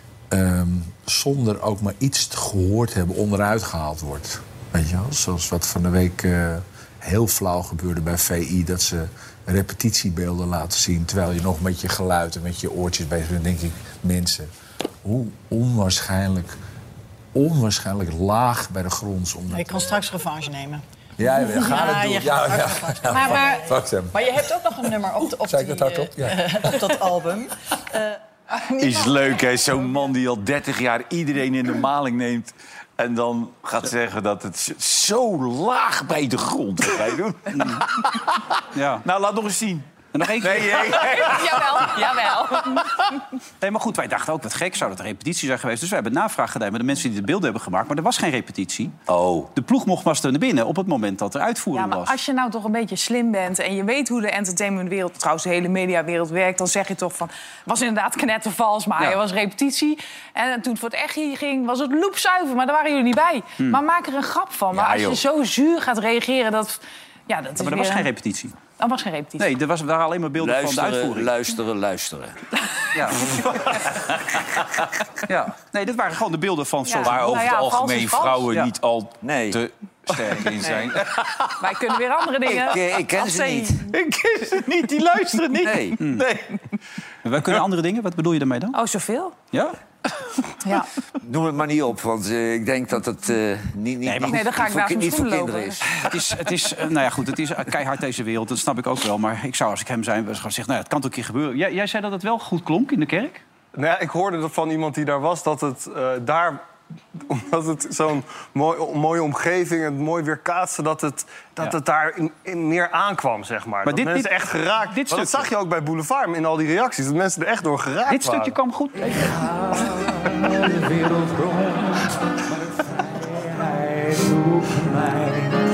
ehm, zonder ook maar iets te gehoord te hebben onderuit gehaald wordt. Weet je wel? Zoals wat van de week eh, heel flauw gebeurde bij VI. Dat ze repetitiebeelden laten zien. Terwijl je nog met je geluid en met je oortjes bezig bent. Dan denk ik, mensen, hoe onwaarschijnlijk onwaarschijnlijk laag bij de grond. Om dat- Ik kan straks revanche nemen. Ja, ja, ga Ja, dat doen. je Ja, gaat ja, hard ja. Maar, maar, eh, Fuck hem. maar je hebt ook nog een nummer op, de- op, Zei ik die, dat hardop? Ja. eh, op dat album. Eh, ah, Is leuk, hè? Zo'n man die al 30 jaar iedereen in de maling neemt. En dan gaat zeggen dat het z- zo laag bij de grond is. Wij doen. Ja. Nou, laat nog eens zien. En nog één keer. Nee, nee, nee. Jawel, jawel. Nee, maar goed, wij dachten ook, wat gek zou dat een repetitie zijn geweest. Dus wij hebben navraag gedaan met de mensen die de beelden hebben gemaakt. Maar er was geen repetitie. Oh. De ploeg mocht maar naar binnen op het moment dat er Ja, uitvoering maar was. als je nou toch een beetje slim bent en je weet hoe de entertainmentwereld, trouwens de hele mediawereld werkt, dan zeg je toch van, was inderdaad knettervals, maar Ja. er was repetitie. En toen het voor het echt ging, was het loepzuiver, maar daar waren jullie niet bij. Maar maak er een grap van. Maar Ja, als je joh. zo zuur gaat reageren, dat, ja, dat is Maar er weer was een- Oh, geen repetitie. Er was geen repetitie. Nee, er was, daar waren alleen maar beelden van de Luisteren, uitvoering. luisteren, luisteren. Ja. ja. Nee, dat waren gewoon de beelden van zoals... Ja. Waar over Nou ja, het vals algemeen is vals. vrouwen Ja. niet al Nee. te sterk in zijn. Wij kunnen weer andere dingen. Ik, eh, ik ken ze afzien. niet. Ik ken ze niet, die luisteren niet. Nee. Hm. Wij kunnen andere dingen. Wat bedoel je daarmee dan? Oh, zoveel? Ja? Ja. Noem het maar niet op, want eh, ik denk dat het eh, niet, niet, maar goed. niet, Nee, dan ga ik voor, naast ki- mijn niet voor schoen kinderen lopen. is. Het is, het is, eh, nou ja, goed, het is eh, keihard deze wereld. Dat snap ik ook wel. Maar ik zou, als ik hem zijn, was gewoon zeggen... Nou ja, het kan toch een keer gebeuren. Jij, jij zei dat het wel goed klonk in de kerk? Nou ja, ik hoorde dat van iemand die daar was dat het eh, daar omdat het zo'n mooi, mooie omgeving en het mooi weerkaatste... dat het, dat Ja. het daar in- in meer aankwam, zeg maar. dat dit- mensen dit- echt geraakt... dit want stukje. dat zag je ook bij Boulevard in al die reacties. Dat mensen er echt door geraakt Dit stukje waren. kwam goed.